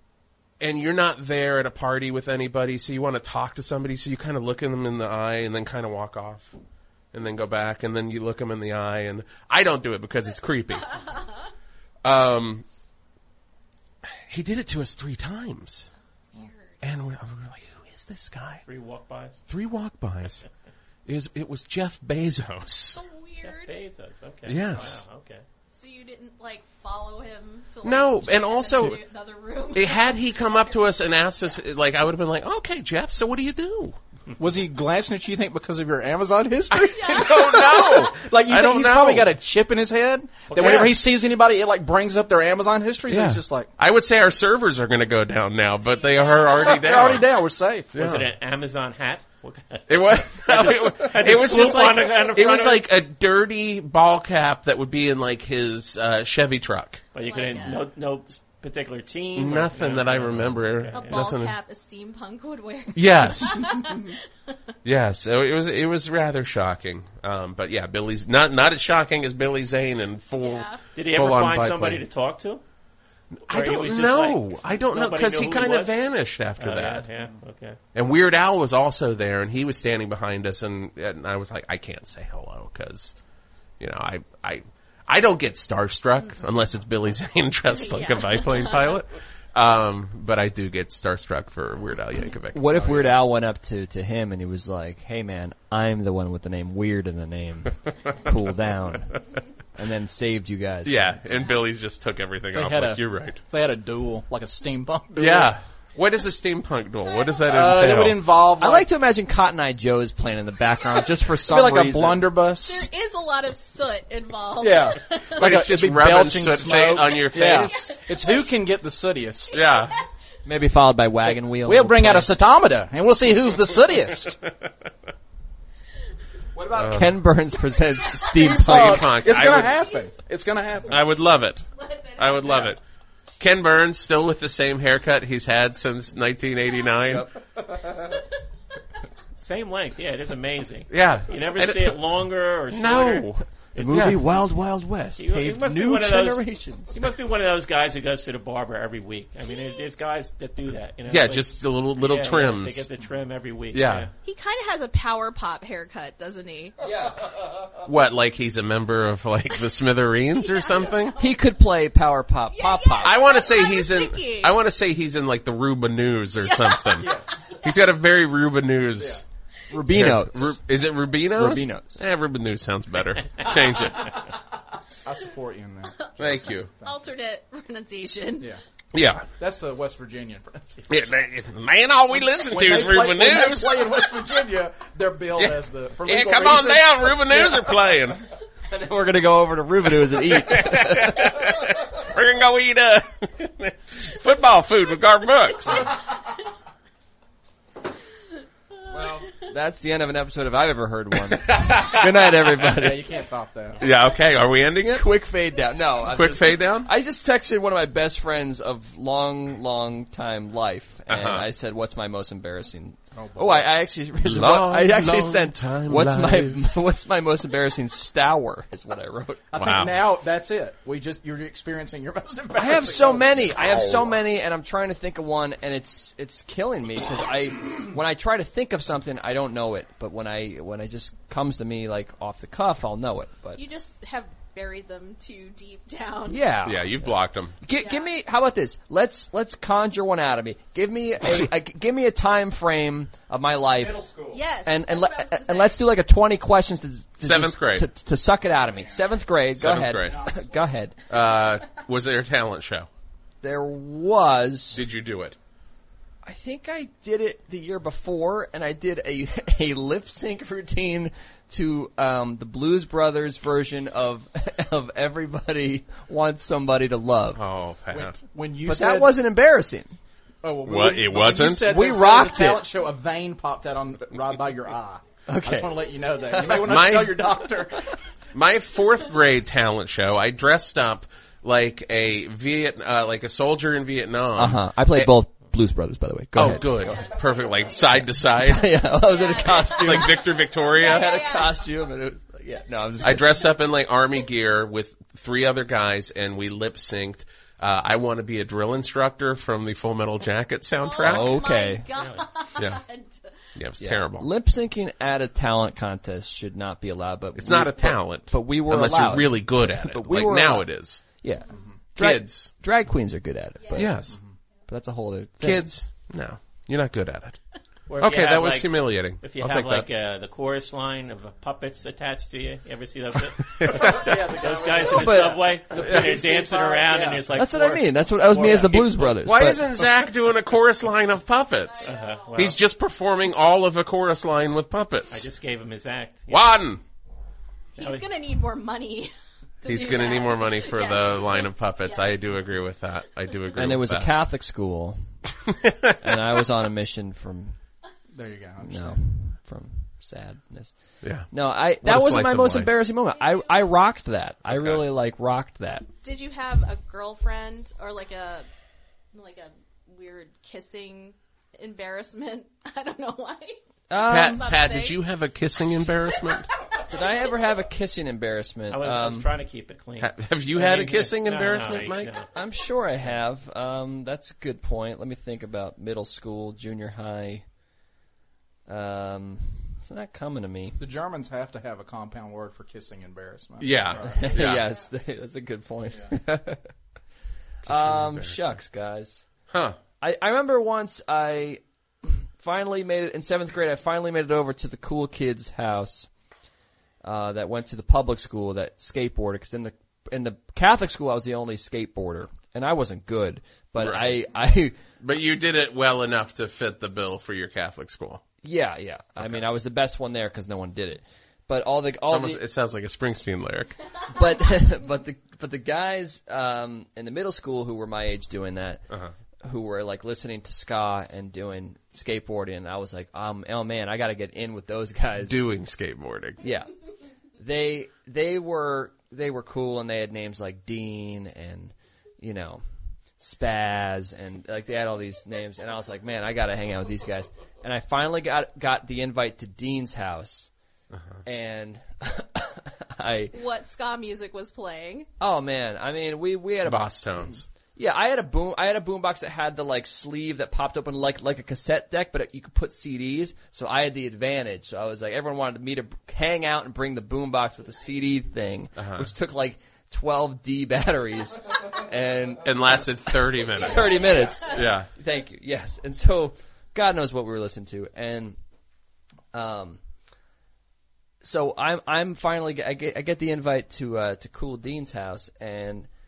and you're not there at a party with anybody, so you want to talk to somebody, so you kind of look at them in the eye and then kind of walk off and then go back and then you look them in the eye and I don't do it because it's creepy. um, he did it to us three times. And we're, we're like, who is this guy? Three walk bys. Three walk-bys. Is it was Jeff Bezos. so weird. Bezos. Okay. Yes. Wow. Okay. So you didn't like follow him to like, No, check and the also- new- the other room. It- had he come up to us and asked us, like, I would have been like, okay, Jeff, so what do you do? Was he glancing at you? Think because of your Amazon history? Oh no! Like you I think don't he's know. probably got a chip in his head that whenever Yes. he sees anybody, it like brings up their Amazon history. So he's just like, I would say our servers are going to go down now, but they are already down. they're already down. We're safe. Was it an Amazon hat? What kind of- It was. it was- I it just was just swoop like on the- on the it front was of it. like a dirty ball cap that would be in like his uh, Chevy truck. Well, you couldn't. Like, uh, no, no particular team. or- Nothing that I remember. a ball Nothing. cap a steampunk would wear. Yes. yes. So it was it was rather shocking. Um, but yeah, Billy's not not as shocking as Billy Zane and full. Yeah. Did he ever full-on find biplane. somebody to talk to? I Or he was don't just know. like- I don't know nobody because knew he who kind of was? vanished after Oh, that. Yeah, yeah, okay. And Weird Al was also there, and he was standing behind us, and, and I was like, I can't say hello because, you know, I I I don't get starstruck unless it's Billy Zane dressed like a Yeah. biplane pilot. Um, but I do get starstruck for Weird Al Yankovic. What if Weird Al went up to, to him and he was like, "Hey man, I'm the one with the name Weird in the name. cool down." And then saved you guys. Yeah, and Billy's just took everything off. had Like, a- you're right. They had a duel, like a steampunk duel. Yeah. What is a steampunk duel? What does that Uh, it entail? would involve. I Like, like to imagine Cotton Eye Joe is playing in the background just for it'd some be like a reason. blunderbuss. There is a lot soot involved. Yeah, like it's just it'd be rubbing belching soot smoke. fa- on your Yeah. face. It's who can get the sootiest. Yeah. Maybe followed by wagon wheel. We'll bring out a sotometer and we'll see who's the sootiest. What about Ken Burns presents steampunk? Steampunk. it's Uh, I gonna would- happen. It's gonna happen. I would love it. of I would love it. Ken Burns still with the same haircut he's had since 1989. Same length. Yeah, it is amazing. Yeah. You never And see it longer or shorter. No. The movie Yes. Wild Wild West He- he paved must be new one of those- generations. He must be one of those guys who goes to the barber every week. I mean, there- there's guys that do that. You know, Yeah, like- just the little little yeah, yeah, trims. They get the trim every week. Yeah. He kind of has a power pop haircut, doesn't he? What, like he's a member of like the Smithereens or something? He could play Power Pop Pop yeah. Pop. I want to That's say what I he's was in. thinking. I want to say he's in like the Ruba News or something. He's got a very Ruba News. Rubino. Ru- is it Rubinos? Rubinos. Eh, Ruba News sounds better. Change it. I support you in that. Thank you. Alternate pronunciation. Yeah, Yeah. that's the West Virginia pronunciation. Yeah, man- Man, all we listen to When is they play, Ruba when they News. play in West Virginia, they're billed as the. For Yeah, legal come on reasons. down. Ruba News are playing. We're gonna go over to Rubido's and eat. We're gonna go eat uh, football food with Garth Brooks. That's the end of an episode if I've ever heard one. Good night, everybody. Yeah, you can't top that. Yeah. Okay. Are we ending it? Quick fade down. No, I Quick just, fade down. I just texted one of my best friends of long, long time life, and Uh-huh. I said, "What's my most embarrassing Oh, I, I actually, Long, I actually long sent time what's life. my what's my most embarrassing stour is what I wrote. I Wow. think now that's it. We just you're experiencing your most embarrassing. I have so many. I have so many, and I'm trying to think of one, and it's it's killing me because I when I try to think of something, I don't know it, but when I when it just comes to me like off the cuff, I'll know it. But You just have buried them too deep down. Ah, yeah, Yeah, you've blocked them. Gi- Give me how about this? Let's let's conjure one out of me. Give me a, a give me a time frame of my life. Yes. And and, that's what I was let gonna and say. let's do like a twenty questions to, to Seventh just- grade. to, to suck it out of me. Seventh grade. Go Seventh ahead. go ahead. Uh, was there a talent show? There was. Did you do it? I think I did it the year before, and I did a a lip sync routine to um, the Blues Brothers version of of Everybody Wants Somebody to Love. Oh, Pat. When you but said, that wasn't embarrassing. Oh, well, What, when- it when you wasn't? said We there rocked was a talent it. Show a vein popped out on right by your eye. I Okay. just want to let you know that you may want to My- tell your doctor. My fourth grade talent show, I dressed up like a Viet, uh, like a soldier in Vietnam. Uh-huh. I played both Blues Brothers, by the way. Go Oh, good. Perfect. Like side to side. Yeah, I was in a costume. like Victor Victoria. I had a costume, and it was yeah. No, I was. I dressed up in like army gear with three other guys and we lip synced. Uh, I want to be a drill instructor from the Full Metal Jacket soundtrack. Oh Okay. My God. Yeah. Yeah, it was terrible. Lip syncing at a talent contest should not be allowed, but it's not a talent. but we were Unless allowed. you're really good at it. But we like were now allowed. it is. yeah. Drag- Kids. drag queens are good at it, but, Yes. but that's a whole other thing. Kids. No. You're not good at it. Or if you Okay, have, that was like- humiliating. If you I'll have take like that. uh, the chorus line of uh, puppets attached to you, you ever see those? those guys in the But- subway, and they're dancing around, and it's like Uh, That's what I mean. That's what that was me as the Blues Brothers. Why but- isn't Zach doing a chorus line of puppets? Uh-huh. He's just performing all of a chorus line with puppets. I just gave him his act. Yeah. One. He's gonna need more money. to He's do going to that. need more money for Yes. the line of puppets. Yes. I do agree with that. I do agree. and it with was a that. Catholic school, and I was on a mission from there you go. I'm you know, from sadness. Yeah. No, I a that wasn't slice my of most life. embarrassing moment. I I rocked that. I really like rocked that. Did you have a girlfriend or like a like a weird kissing embarrassment? I don't know why. Pat, Not Pat, today. did you have a kissing embarrassment? Did I ever have a kissing embarrassment? I was, I was Um, trying to keep it clean. Ha- have you had I a mean, kissing no, no, embarrassment, I- Mike? no. I'm sure I have. Um, that's a good point. Let me think about middle school, junior high. Um, it's not coming to me. The Germans have to have a compound word for kissing embarrassment. Yeah. Yeah. yes, that's a good point. um, shucks, guys. Huh. I, I remember once I finally made it in seventh grade. I finally made it over to the cool kids' house uh, that went to the public school that skateboarded. Because in the in the Catholic school, I was the only skateboarder, and I wasn't good. But Right. I I But you did it well enough to fit the bill for your Catholic school. yeah yeah. I mean, I was the best one there because no one did it. But all the all Almost, the, it sounds like a Springsteen lyric. but but the but the guys um, in the middle school who were my age doing that, who were like listening to ska and doing skateboarding, I was like, um, oh man, I got to get in with those guys. Doing skateboarding. Yeah, they they were they were cool and they had names like Dean and you know Spaz and like they had all these names and I was like, man, I got to hang out with these guys. And I finally got got the invite to Dean's house, and I. What ska music was playing? Oh man, I mean, we we had a Boss tones. yeah, I had a boom I had a boombox that had the like sleeve that popped open like like a cassette deck, but it, you could put CDs. So I had the advantage. So I was like, everyone wanted me to hang out and bring the boombox with the CD thing, Uh-huh. which took like 12 D batteries and And lasted 30 minutes. 30 minutes. Yeah. Thank you. Yes. And so God knows what we were listening to. And, um, so I'm, I'm finally, I get, I get the invite to, uh, to Cool Dean's house and